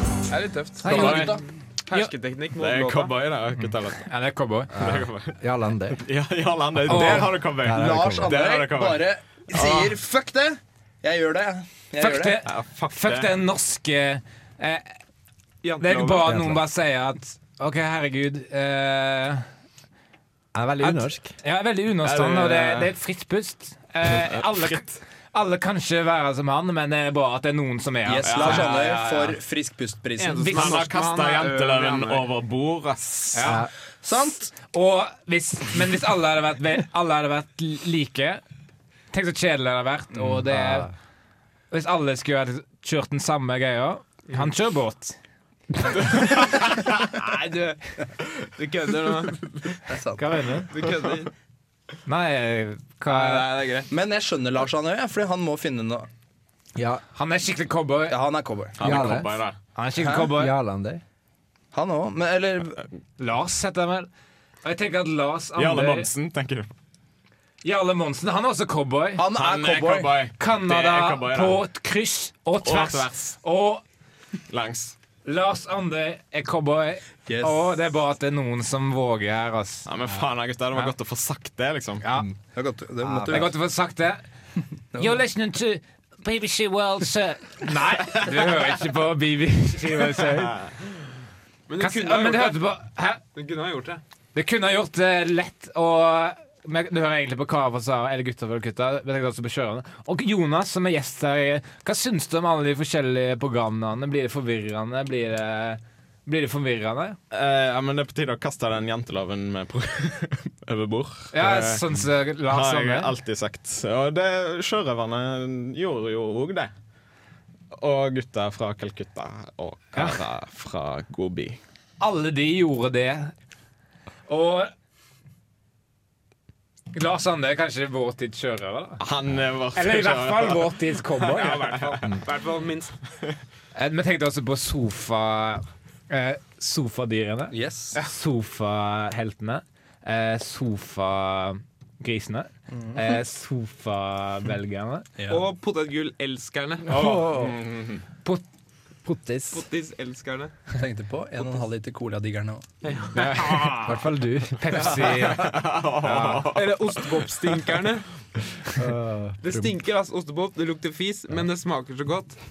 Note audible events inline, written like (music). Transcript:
Det er litt tøft. Hei, Cowboy. gutta. Hersketeknikk Det mot er låta. cowboy, da. Guttelette. Ja, det er cowboy. Det er cowboy. (laughs) Jarland Dau. Ja, Jarl Ander, Åh. der har du cowboy. Der er det Lars cowboy. Der er Andøy det cowboy. bare sier 'fuck det'. Jeg gjør det. Jeg Ah. Fuck gjør det. Ja, fuck, Fuck det. den norske eh, Det er Janteloven. ikke bra at noen bare sier at OK, herregud. Eh, Han er veldig At- unorsk. ja, veldig understand, og det, det er et fritt pust. (laughs) Eh, alle, Fritt. alle kan ikke være som han, men det er bra at det er noen som er han. Yes, Lars Andøy får Frisk pust-prisen. Hvis- Han har kasta Han er janteloven øl, han er. over bord, ass. Ja. Sant? Og hvis, men hvis alle hadde vært, ve- alle hadde vært li- like Tenk så kjedelig det hadde vært. Og det, Ja. hvis alle skulle ha kjørt den samme greia Han kjører båt. Nei, du Du kødder nå. Det er sant. Hva mener du? Du kødder. Nei, hva Nei, det er greit. Men jeg skjønner Lars Andøy, ja, fordi han må finne noe. Ja, Han er skikkelig cowboy. Ja, han er cowboy. Han er Jarle. cowboy, da. Han er skikkelig cowboy. Jarland Dau. Han òg. Men eller Lars heter han vel. Og jeg tenker at Lars Jarle Andøy Monsen, tenker du. Jarle Monsen, han er også cowboy. Han er cowboy. Det Canada er cowboy, da. på et kryss og tvers. tvers. Og Langs. Lars Andøy er cowboy. Yes. Og det er bra at det er noen som våger her, ass. Ja, men faen, da, gutter, det var godt å få sagt det, liksom. Ja. Det er godt- det måtte Det er du- godt å få sagt det. (laughs) You're listening to BBC World Service Nei, du hører ikke på BBC World (laughs) Service. Men du Hva- kunne ja, Men du ha gjort hørte det. på Hæ? Du kunne ha gjort det. Du kunne ha gjort det lett og men Du hører egentlig på Kara for Sara eller Gutta for gutta. men jeg er også på kjørerne. Og Jonas, som er gjest her, i- hva syns du om alle de forskjellige programnavnene? Blir det forvirrende? Blir det, blir det forvirrende? Eh, ja, men det er på tide å kaste den janteloven med pro (laughs) over bord. Ja, det sånn som Lars har jeg Andøy. alltid sagt. Og det sjørøverne gjorde jo òg det. Og gutta fra Calcutta og kara fra Gobi. Alle de gjorde det. Og Lars Andøy er kanskje vår tids kjørere, da. Han eh, var Eller i hvert fall vår tids cowboy. Ja, i hvert fall. I hvert fall minst. Eh, Vi tenkte også på sofa eh, sofadyrene. Yes. Sofaheltene. Eh, sofagrisene. Eh, sofabelgierne. Og potetgull-elskerne. Pot Pottis. Pottis-elskerne. Jeg tenkte på 1,5 liter cola-diggerne òg. I hvert fall du. Pepsi. Eller ostebobstinkerne. Det stinker altså ostebob, det lukter fis, men det smaker så godt.